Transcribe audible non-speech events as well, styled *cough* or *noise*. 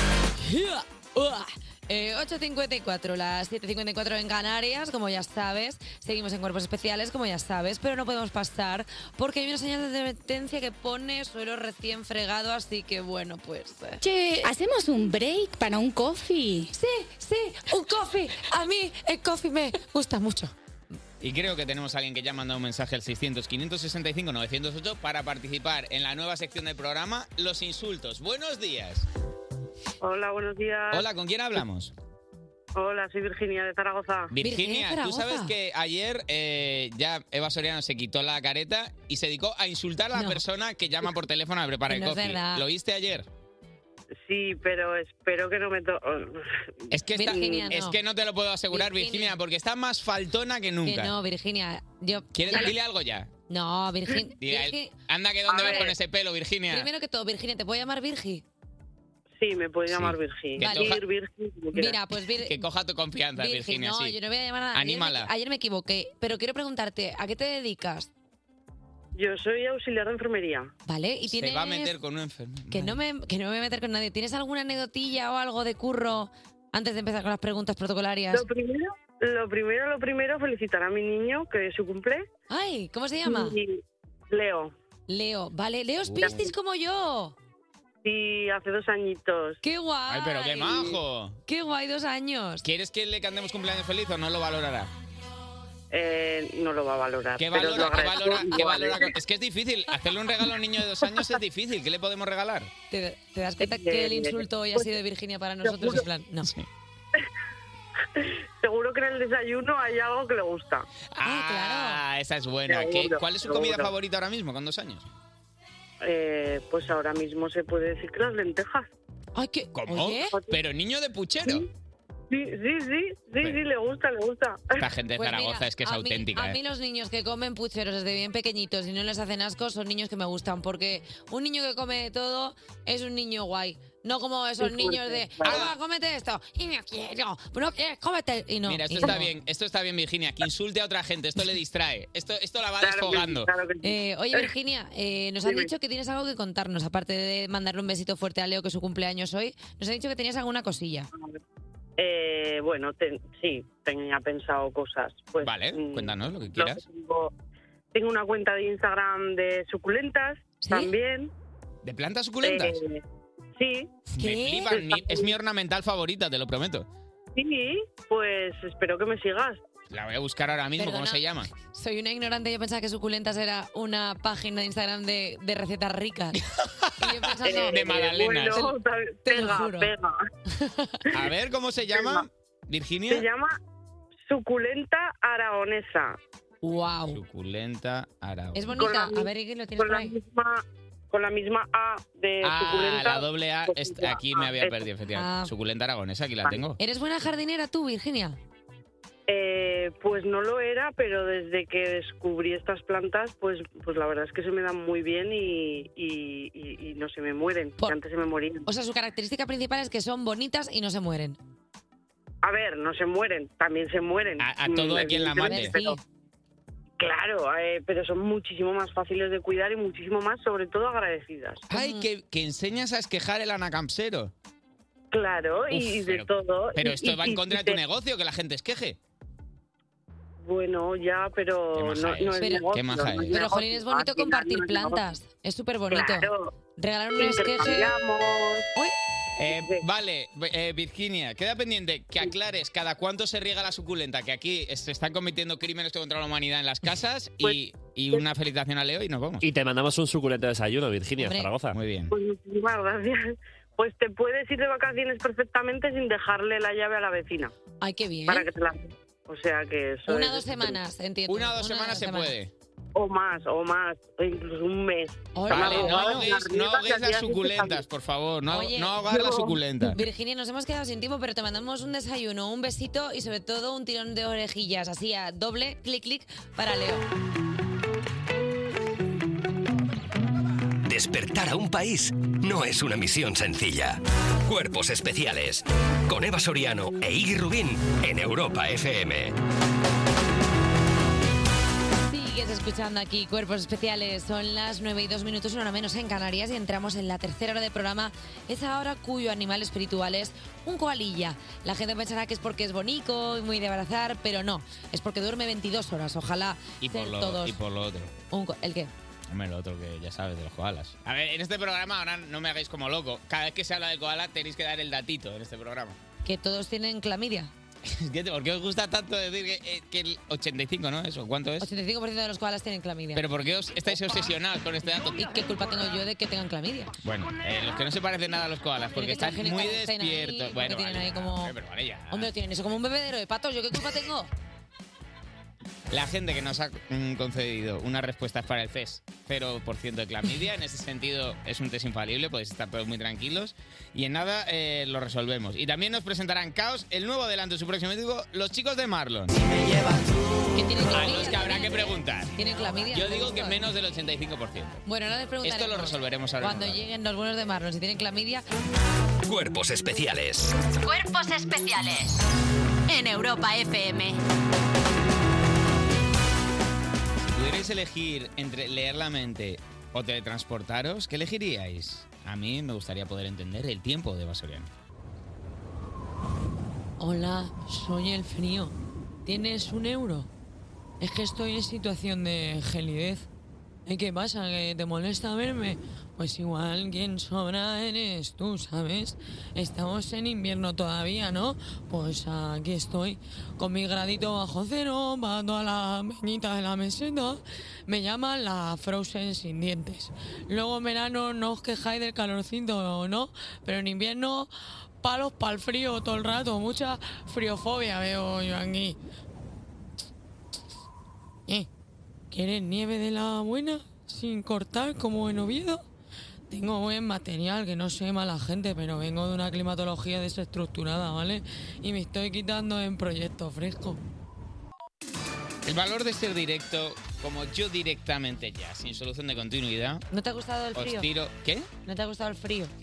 Yeah, uah. Eh, 8.54, las 7.54 en Canarias, como ya sabes. Seguimos en cuerpos especiales, como ya sabes, pero no podemos pasar porque hay una señal de advertencia que pone suelo recién fregado, así que bueno, pues. eh. Che, ¿hacemos un break para un coffee? Sí, sí, un coffee. A mí el coffee me gusta mucho. Y creo que tenemos a alguien que ya ha mandado un mensaje al 600-565-908 para participar en la nueva sección del programa, Los Insultos. Buenos días. Hola, buenos días. Hola, ¿con quién hablamos? Hola, soy Virginia de Zaragoza. Virginia, tú sabes que ayer eh, ya Eva Soriano se quitó la careta y se dedicó a insultar a la persona que llama por teléfono a *laughs* preparar No el es coffee. verdad. ¿Lo oíste ayer? Sí, pero espero que no me... to- oh. Es que, está- Virginia, no. es que no te lo puedo asegurar, Virginia, porque está más faltona que nunca. Que no, Virginia. Yo, ¿Quieres ya lo- decirle algo ya? No, Virginia. *laughs* Dile a él, Anda, que dónde A vas ver. con ese pelo, Virginia. Primero que todo, Virginia, ¿te puedo llamar Virgi? Sí, me puedes llamar Que Virginia. Vale. coja- Vir, Virgi, como quieras. Mira, pues Vir- Que coja tu confianza, Virgi, Virginia, no, sí. yo no voy a llamar a nadie. Anímala. Ayer me, ayer me equivoqué, pero quiero preguntarte, ¿a qué te dedicas? Yo soy auxiliar de enfermería. Vale, y tienes... Se va a meter con un enfermo. Que no, me, que no me voy a meter con nadie. ¿Tienes alguna anedotilla o algo de curro antes de empezar con las preguntas protocolarias? Lo primero, lo primero, lo primero, felicitar a mi niño, que es su cumple. Ay, ¿cómo se llama? Y Leo. Leo, vale. Leo es Piscis como yo. Sí, hace dos añitos. ¡Qué guay! Ay, pero qué majo. ¡Qué guay, dos años! ¿Quieres que le cantemos cumpleaños feliz o no lo valorará? Eh, no lo va a valorar. ¿Qué pero valora? lo ¿Qué agradezco valora? ¿Qué igual, valora? ¿eh? Es que es difícil. Hacerle un regalo a un niño de dos años es difícil. ¿Qué le podemos regalar? ¿Te, te das cuenta que el insulto hoy ha sido de Virginia para nosotros? En plan, no. Seguro que en el desayuno hay algo que le gusta. Ah, esa es buena. Seguro, ¿Qué- ¿Cuál es su comida seguro. favorita ahora mismo con dos años? Eh, pues ahora mismo se puede decir que las lentejas. Ay, ¿qué? ¿Cómo? Pero niño de puchero. Sí, sí, sí, sí, sí, le gusta, le gusta. Esta gente de Pues Zaragoza mira, es que es a mí- auténtica. A ¿eh? mí los niños que comen pucheros desde bien pequeñitos y no les hacen asco son niños que me gustan porque un niño que come de todo es un niño guay. No como esos Sí, niños porque- de, ah, cómete esto, y no quiero, no quieres, cómete, y no. Mira, y esto está no. bien, esto está bien, Virginia. Que insulte a otra gente, esto le distrae. Esto, esto la va desfogando. Eh, oye, Virginia, eh, nos han Dime. dicho que tienes algo que contarnos, aparte de mandarle un besito fuerte a Leo, que es su cumpleaños hoy. Nos han dicho que tenías alguna cosilla. Eh, bueno, ten- sí, tenía pensado cosas. Pues, Vale, mm, cuéntanos lo que lo quieras. que tengo, tengo una cuenta de Instagram de suculentas también. ¿De plantas suculentas? Eh, sí. Me flipan, mi- es mi ornamental favorita, te lo prometo. Sí, pues espero que me sigas. La voy a buscar ahora mismo, ¿cómo Perdona. se llama? Soy una ignorante, yo pensaba que Suculentas era una página de Instagram de, de recetas ricas. Y yo pensando- De magdalenas. bueno, tal- Te lo pega, juro. pega. A ver, ¿cómo se llama? Virginia. Se llama suculenta aragonesa. Wow. Suculenta Aragón. Es bonita. A ver, ¿y lo con tienes por la ahí? misma con la misma A de Ah, eh, suculenta. la doble A. pues, est- la aquí me A, había esta. perdido, efectivamente. Ah. Suculenta aragonesa, aquí la tengo. ¿Eres buena jardinera tú, Virginia? Eh, pues no lo era, pero desde que descubrí estas plantas, pues, pues la verdad es que se me dan muy bien y, y- y- y no se me mueren, que antes se me morían. O sea, su característica principal es que son bonitas y no se mueren. A ver, no se mueren, también se mueren. A todo a quien la mate. Pero- Claro, eh, pero son muchísimo más fáciles de cuidar y muchísimo más, sobre todo, agradecidas. Ay, que, que enseñas a esquejar el anacampsero. Claro, y, Uf, y de pero- todo. Pero y- esto y- va en y- contra y de tu te- negocio, que la gente esqueje. Bueno, ya, pero no, no es Pero- negocio. Qué maja no es eres. Pero, Jolín, es negocio, bonito al final compartir no es negocio. plantas. Es súper bonito. Claro. Regalar un esqueje. Intercambiamos. Eh, vale, eh, Virginia, queda pendiente que aclares cada cuánto se riega la suculenta, que aquí se están cometiendo crímenes contra la humanidad en las casas Pues, y, y una felicitación a Leo y nos vamos. Y te mandamos un suculento desayuno, Virginia, Hombre. Zaragoza. Muy bien. Pues muchísimas gracias. Pues te puedes ir de vacaciones perfectamente sin dejarle la llave a la vecina. Ay, qué bien. Para que te la... O sea que eso Una es- o dos semanas, entiendo. Una o dos semanas se puede. O más, o más, o incluso un mes. Vale, no Abogados, ahoguéis, no arriba, que ahoguéis al día las siguiente suculentas, por favor. No, Oye, no ahogar las *laughs* suculentas. Virginia, nos hemos quedado sin tiempo, pero te mandamos un desayuno, un besito y sobre todo un tirón de orejillas, así a doble clic clic para Leo. Despertar a un país no es una misión sencilla. Cuerpos especiales. Con Eva Soriano e Iggy Rubín en Europa FM. Sigues escuchando aquí Cuerpos Especiales. Son las 9 y 2 minutos, una hora menos en Canarias y entramos en la tercera hora del programa. Es ahora cuyo animal espiritual es un coalilla. La gente pensará que es porque es bonito y muy de abrazar, pero no. Es porque duerme 22 horas. Ojalá Y por, ser lo, todos y por lo otro. un co- ¿El qué? Hombre, lo otro que ya sabes de los koalas. A ver, en este programa ahora no me hagáis como loco. Cada vez que se habla de koala tenéis que dar el datito en este programa. Que todos tienen clamidia. *laughs* Es que, ¿Por qué os gusta tanto decir que, eh, que el 85, no? ¿Eso? ¿Cuánto es? 85% de los koalas tienen clamidia. ¿Pero por qué os estáis obsesionados con este dato? ¿Y qué culpa tengo yo de que tengan clamidia? Bueno, eh, los que no se parecen nada a los koalas, porque Pero que están esta gente muy está ahí, despiertos. que Bueno, tienen vale, ahí ya, como- hombre, vale, ya. Hombre, tienen eso como un bebedero de patos. ¿Yo qué culpa tengo? La gente que nos ha mm, concedido unas respuestas para el CES, 0% de clamidia. En ese sentido, es un test infalible, podéis estar todos muy tranquilos. Y en nada, eh, lo resolvemos. Y también nos presentarán Caos, el nuevo adelanto de su próximo disco, Los Chicos de Marlon. A los que habrá que preguntar. Tienen clamidia. Ah, Yo me digo gusta. que menos del 85%. Bueno, ahora les preguntaré. Esto lo resolveremos ahora. Cuando lleguen los buenos de Marlon, si tienen clamidia, Cuerpos especiales. Cuerpos especiales en Europa FM. Si pudierais elegir entre leer la mente o teletransportaros, ¿qué elegiríais? A mí me gustaría poder entender el tiempo de Basoriano. Hola, soy el frío. ¿Tienes un euro? Es que estoy en situación de gelidez. ¿Eh, ¿Qué pasa? ¿Que te molesta verme? Pues igual quien sobra eres tú, ¿sabes? Estamos en invierno todavía, ¿no? Pues aquí estoy, con mi gradito bajo cero, bando a la peñita de la meseta. Me llaman la Frozen sin dientes. Luego en verano no os quejáis del calorcito, ¿no? Pero en invierno palos para el frío todo el rato, mucha friofobia veo yo aquí. Eh, ¿Quieres nieve de la buena sin cortar como en Oviedo? Tengo buen material, que no soy mala gente, pero vengo de una climatología desestructurada, ¿vale? Y me estoy quitando en proyectos frescos. El valor de ser directo, como yo directamente ya, sin solución de continuidad, ¿No te ha gustado el os frío? tiro. ¿Qué? ¿No te ha gustado el frío?